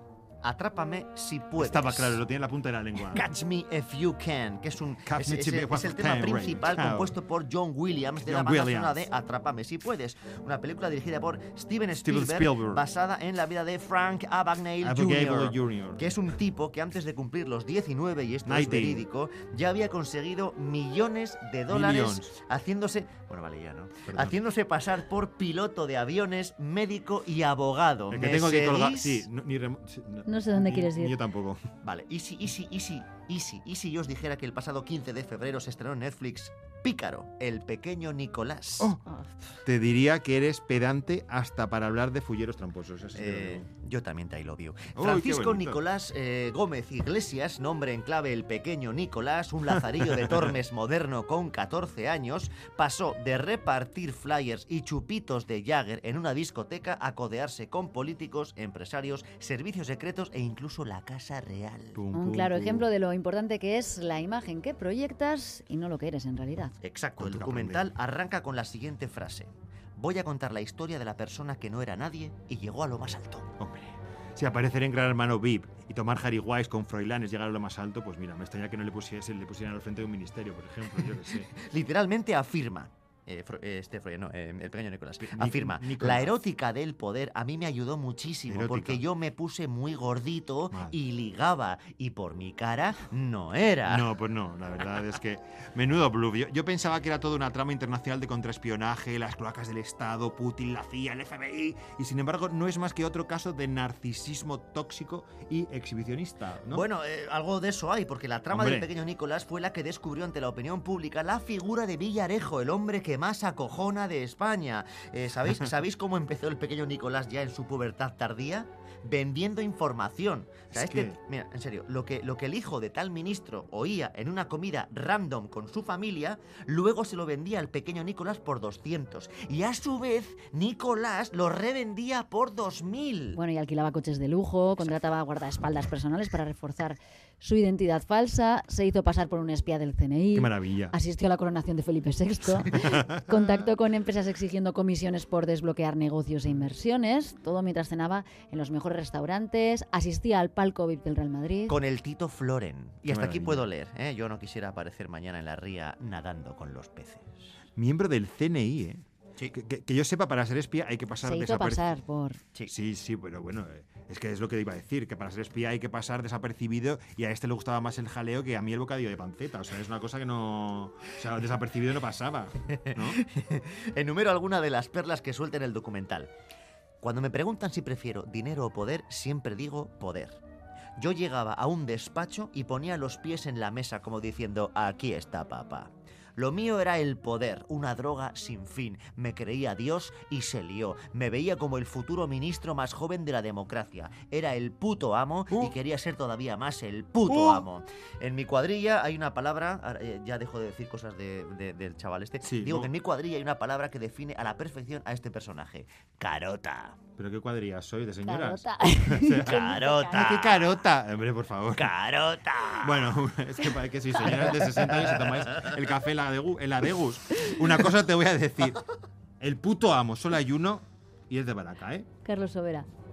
Atrápame si puedes. Estaba claro, lo tiene en la punta de la lengua. Catch Me If You Can, que es un Catch es, me es- if you es want el to tema time, right. principal Chao. compuesto por John Williams de la John banda Williams. sonora de Atrápame si puedes, una película dirigida por Steven Steven Spielberg, Spielberg. basada en la vida de Frank Abagnale Abagnale Jr., Jr.. que es un tipo que antes de cumplir los 19 y esto es 19. verídico, ya había conseguido millones de dólares Millions. haciéndose, bueno, vale ya, ¿no? Perdón. Haciéndose pasar por piloto de aviones, médico y abogado. El que ¿Me tengo que colgar. seguís? Sí, no, ni remo- sí, No sé dónde ni- quieres Ni ir. yo tampoco. Vale, y si, y si, y si, y si, y si yo os dijera que el pasado 15 de febrero se estrenó en Netflix Pícaro, el pequeño Nicolás. Oh. Oh, Te diría que eres pedante hasta para hablar de fulleros tramposos. Así te lo Eh, digo. yo también te I love you. qué Francisco bonito. Nicolás eh, Gómez Iglesias, nombre en clave el pequeño Nicolás, un lazarillo de Tormes moderno con 14 años, pasó de repartir flyers y chupitos de Jagger en una discoteca a codearse con políticos, empresarios, servicios secretos e incluso la Casa Real. Pum, un pum, claro pum. ejemplo de lo importante que es la imagen que proyectas y no lo que eres en realidad. Exacto, el Cultura documental arranca con la siguiente frase. Voy a contar la historia de la persona que no era nadie y llegó a lo más alto. Hombre, si aparecer en Gran Hermano VIP y tomar Harry Wise con Froilán es llegar a lo más alto, pues mira, me extraña que no le, pusiese, le pusieran al frente de un ministerio, por ejemplo, yo qué sé. Literalmente afirma. eh, Fro- eh, este Freud, no, eh, el pequeño Nicolás. Pe- Nic- Afirma, Nicolás. la erótica del poder a mí me ayudó muchísimo Erótica. porque yo me puse muy gordito Mal. y ligaba y por mi cara no Ah. era. No, pues no, la verdad es que menudo bluff. Yo, yo pensaba que era toda una trama internacional de contraespionaje, las cloacas del Estado, Putin, la CIA, el FBI, y sin embargo no es más que otro caso de narcisismo tóxico y exhibicionista, ¿no? Bueno, eh, algo de eso hay, porque la trama del Hombre. pequeño Nicolás fue la que descubrió ante la opinión pública la figura de Villarejo, el hombre que más acojona de España. Eh, ¿sabéis, ¿Sabéis cómo empezó el pequeño Nicolás ya en su pubertad tardía? Vendiendo información. O sea, Es este- que- Mira, en serio, lo que, lo que el hijo de tal ministro oía en una comida random con su familia, luego se lo vendía al pequeño Nicolás por 200. Y a su vez, Nicolás lo revendía por 2000. Bueno, y alquilaba coches de lujo, contrataba guardaespaldas personales para reforzar su identidad falsa, se hizo pasar por un espía del CNI. Qué maravilla. Asistió a la coronación de Felipe VI, contactó con empresas exigiendo comisiones por desbloquear negocios e inversiones, todo mientras cenaba en los mejores restaurantes, asistía al palco VIP del Real Madrid. con el Tito Floren. Y Qué hasta aquí maravilla. puedo leer. ¿eh? Yo no quisiera aparecer mañana en la ría nadando con los peces. Miembro del CNI, ¿eh? Sí. Que, que- que yo sepa, para ser espía hay que pasar Se hizo desapercibido. pasar por... Sí. Sí, sí, pero bueno, eh, es que es lo que iba a decir, que para ser espía hay que pasar desapercibido y a este le gustaba más el jaleo que a mí el bocadillo de panceta. O sea, es una cosa que no... O sea, desapercibido no pasaba, ¿no? Enumero alguna de las perlas que suelta en el documental. Cuando me preguntan si prefiero dinero o poder, siempre digo poder. Yo llegaba a un despacho y ponía los pies en la mesa como diciendo, aquí está papá. Lo mío era el poder, una droga sin fin. Me creía Dios y se lió. Me veía como el futuro ministro más joven de la democracia. Era el puto amo y Uh. quería ser todavía más el puto Uh. amo. En mi cuadrilla hay una palabra, ahora, eh, ya dejo de decir cosas de- de- del chaval este, Sí, digo no. que en mi cuadrilla hay una palabra que define a la perfección a este personaje. Carota. ¿Pero qué cuadrillas sois de señoras? Carota. Ah, ¡Qué Carota. carota! Hombre, por favor. Carota. Bueno, es que parece que sois señoras de 60 años y tomáis el café en la Adegu- en la Adegus. Una cosa te voy a decir. El puto amo, solo hay uno y es de Baraca, ¿eh? Carlos Sobera.